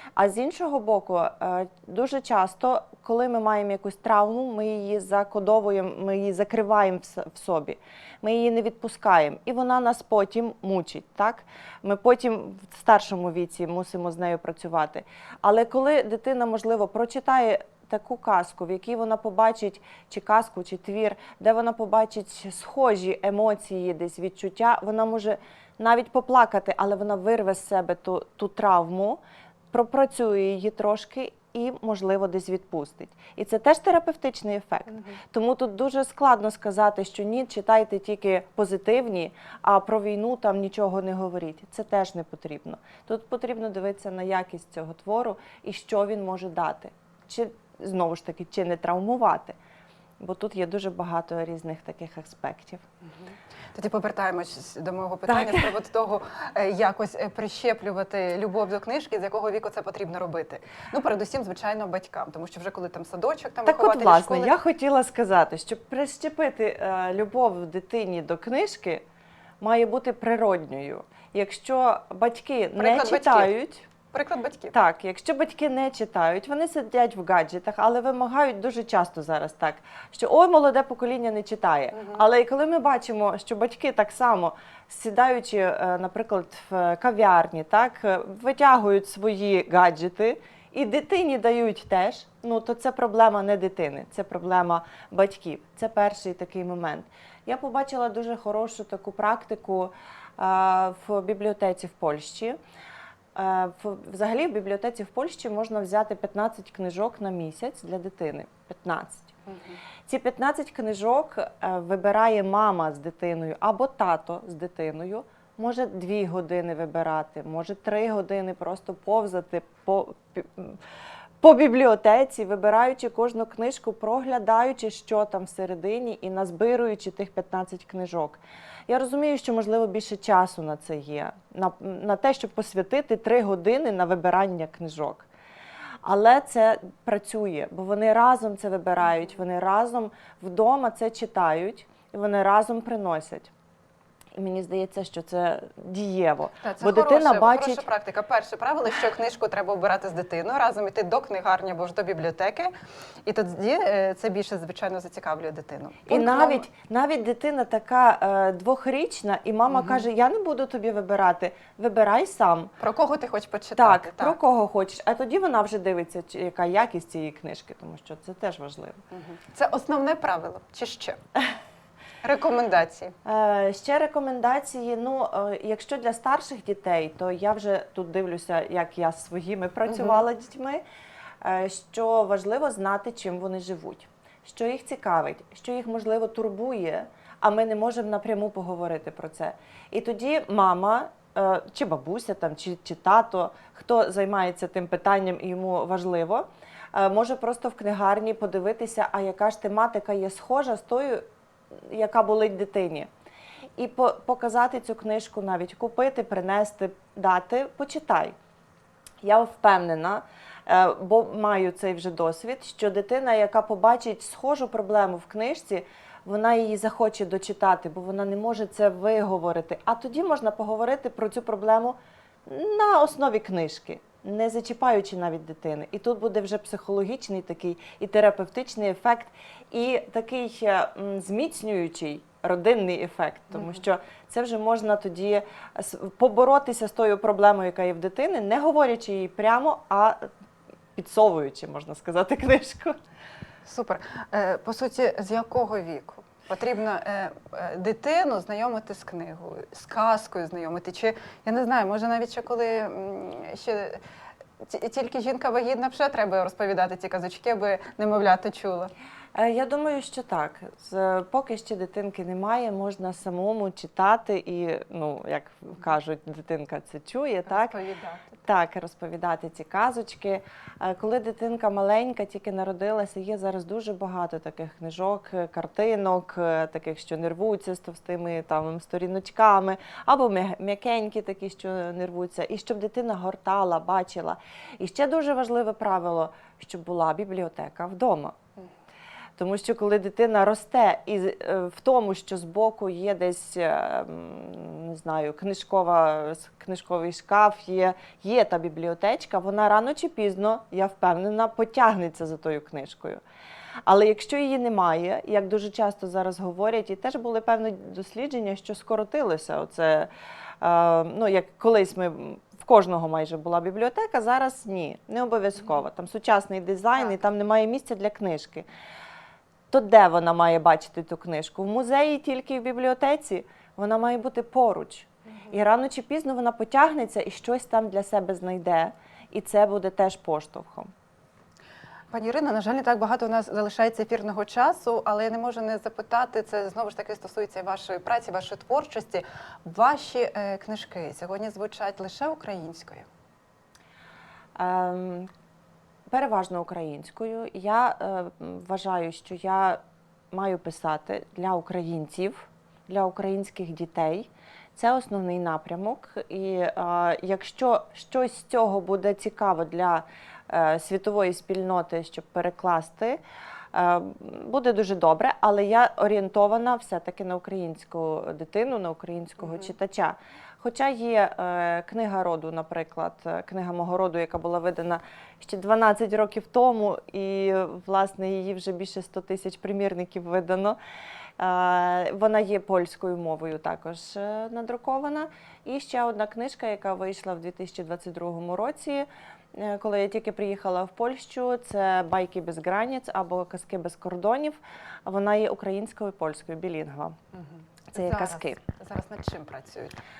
А з іншого боку, е, дуже часто, коли ми маємо якусь травму, ми її закодовуємо, ми її закриваємо в собі, ми її не відпускаємо, і вона нас потім мучить. Так? Ми потім в старшому віці мусимо з нею працювати. Але коли дитина, можливо, прочитає таку казку, в якій вона побачить чи казку, чи твір, де вона побачить схожі емоції, десь відчуття, вона може навіть поплакати, але вона вирве з себе ту, ту травму, пропрацює її трошки і, можливо, десь відпустить. І це теж терапевтичний ефект. Тому тут дуже складно сказати, що ні, читайте тільки позитивні, а про війну там нічого не говоріть. Це теж не потрібно. Тут потрібно дивитися на якість цього твору і що він може дати. Чи знову ж таки, чи не травмувати. Бо тут є дуже багато різних таких аспектів. Тоді повертаємось до мого питання з приводу того, е, якось е, прищеплювати любов до книжки, з якого віку це потрібно робити. Ну, передусім, звичайно, батькам, тому що вже коли там садочок, там Так, от, власне, школи. я хотіла сказати, що прищепити е, любов дитині до книжки має бути природньою. Якщо батьки не Приклад батьків. Приклад батьків. Так, якщо батьки не читають, вони сидять в гаджетах, але вимагають дуже часто зараз так, що ой, молоде покоління не читає. Мгм. Але і коли ми бачимо, що батьки так само сідаючи, е, наприклад, в кав'ярні, так е, витягують свої гаджети. І дитині дають теж, ну то це проблема не дитини, це проблема батьків. Це перший такий момент. Я побачила дуже хорошу таку практику а, в бібліотеці в Польщі. Е, Взагалі в бібліотеці в Польщі можна взяти 15 книжок на місяць для дитини. 15. Мгм. Ці 15 книжок е, вибирає мама з дитиною або тато з дитиною. Може 2 години вибирати, може 3 години просто повзати по, по бібліотеці, вибираючи кожну книжку, проглядаючи, що там всередині, і назбируючи тих 15 книжок. Я розумію, що можливо більше часу на це є, на, на те, щоб посвятити три години на вибирання книжок. Але це працює, бо вони разом це вибирають, вони разом вдома це читають, і вони разом приносять. Мені здається, що це дієво. Та, це бо хороша, дитина бачить, хороша практика. Перше правило, що книжку треба обирати з дитиною, разом іти до книгарні або ж до бібліотеки. І тоді е, це більше, звичайно, зацікавлює дитину. і Пункт навіть, навіть дитина така е, двохрічна, і мама Мгм. каже: Я не буду тобі вибирати, вибирай сам. про кого ти хочеш почитати. Так, про кого хочеш. А тоді вона вже дивиться, чи- яка якість цієї книжки, тому що це теж важливо. Мгм. Це основне правило, чи ще? Рекомендації. Е, Ще рекомендації. Ну, е, якщо для старших дітей, то я вже тут дивлюся, як я з своїми працювала дітьми. е, Що важливо знати, чим вони живуть, що їх цікавить, що їх можливо турбує, а ми не можемо напряму поговорити про це. І тоді мама. Чи бабуся там, чи, чи тато, хто займається тим питанням і йому важливо, може просто в книгарні подивитися, а яка ж тематика є схожа з тою, яка болить дитині. І по- показати цю книжку, навіть купити, принести, дати, почитай. Я впевнена, е, бо маю цей вже досвід, що дитина, яка побачить схожу проблему в книжці, вона її захоче дочитати, бо вона не може це виговорити. А тоді можна поговорити про цю проблему на основі книжки. Не зачіпаючи навіть дитини. І тут буде вже психологічний такий і терапевтичний ефект, і такий е, зміцнюючий родинний ефект, тому що це вже можна тоді поборотися з тою проблемою, яка є в дитини, не говорячи їй прямо, а підсовуючи, можна сказати, книжку. Супер. Е, По суті, з якого віку потрібно е, е, дитину знайомити з книгою, з казкою знайомити? Чи я не знаю, може навіть ще коли ще ті- тільки жінка вагітна, вже треба розповідати ці казочки, аби немовлята чула. Е, Я думаю, що так. З- Поки ще дитинки немає, можна самому читати і, ну, як кажуть, дитинка це чує, так? Розповідати. Так, розповідати ці казочки. Е, Коли дитинка маленька, тільки народилася, є зараз дуже багато таких книжок, е, картинок, е, таких, що не рвуться з товстими там сторіночками, або м'я- м'якенькі, такі, що не рвуться, і щоб дитина гортала, бачила. І ще дуже важливе правило, щоб була бібліотека вдома. Тому що коли дитина росте і е, в тому, що збоку є десь е, не знаю, книжкова, книжковий шкаф, є, є та бібліотечка, вона рано чи пізно, я впевнена, потягнеться за тою книжкою. Але якщо її немає, як дуже часто зараз говорять, і теж були певні дослідження, що скоротилося. Оце, е, ну, як колись ми. В кожного майже була бібліотека, зараз ні, не обов'язково. Там сучасний дизайн, і там немає місця для книжки. То де вона має бачити ту книжку? В музеї тільки в бібліотеці вона має бути поруч. І рано чи пізно вона потягнеться і щось там для себе знайде. І це буде теж поштовхом. Пані Ірина, на жаль, не так багато у нас залишається ефірного часу, але я не можу не запитати. Це знову ж таки стосується вашої праці, вашої творчості. Ваші е, книжки сьогодні звучать лише українською. Ем, переважно українською. Я е, вважаю, що я маю писати для українців, для українських дітей. Це основний напрямок. І е, якщо щось з цього буде цікаво для е, світової спільноти, щоб перекласти, е, буде дуже добре, але я орієнтована все-таки на українську дитину, на українського Мгм. читача. Хоча є е, книга роду, наприклад, е, книга мого роду, яка була видана ще 12 років тому, і власне її вже більше 100 тисяч примірників видано. Е, Вона є польською мовою також надрукована. І ще одна книжка, яка вийшла в 2022 році. Коли я тільки приїхала в Польщу, це байки без границь або казки без кордонів. Вона є українською і польською білінгва. Це є Зараз- казки. Зараз над чим працюють?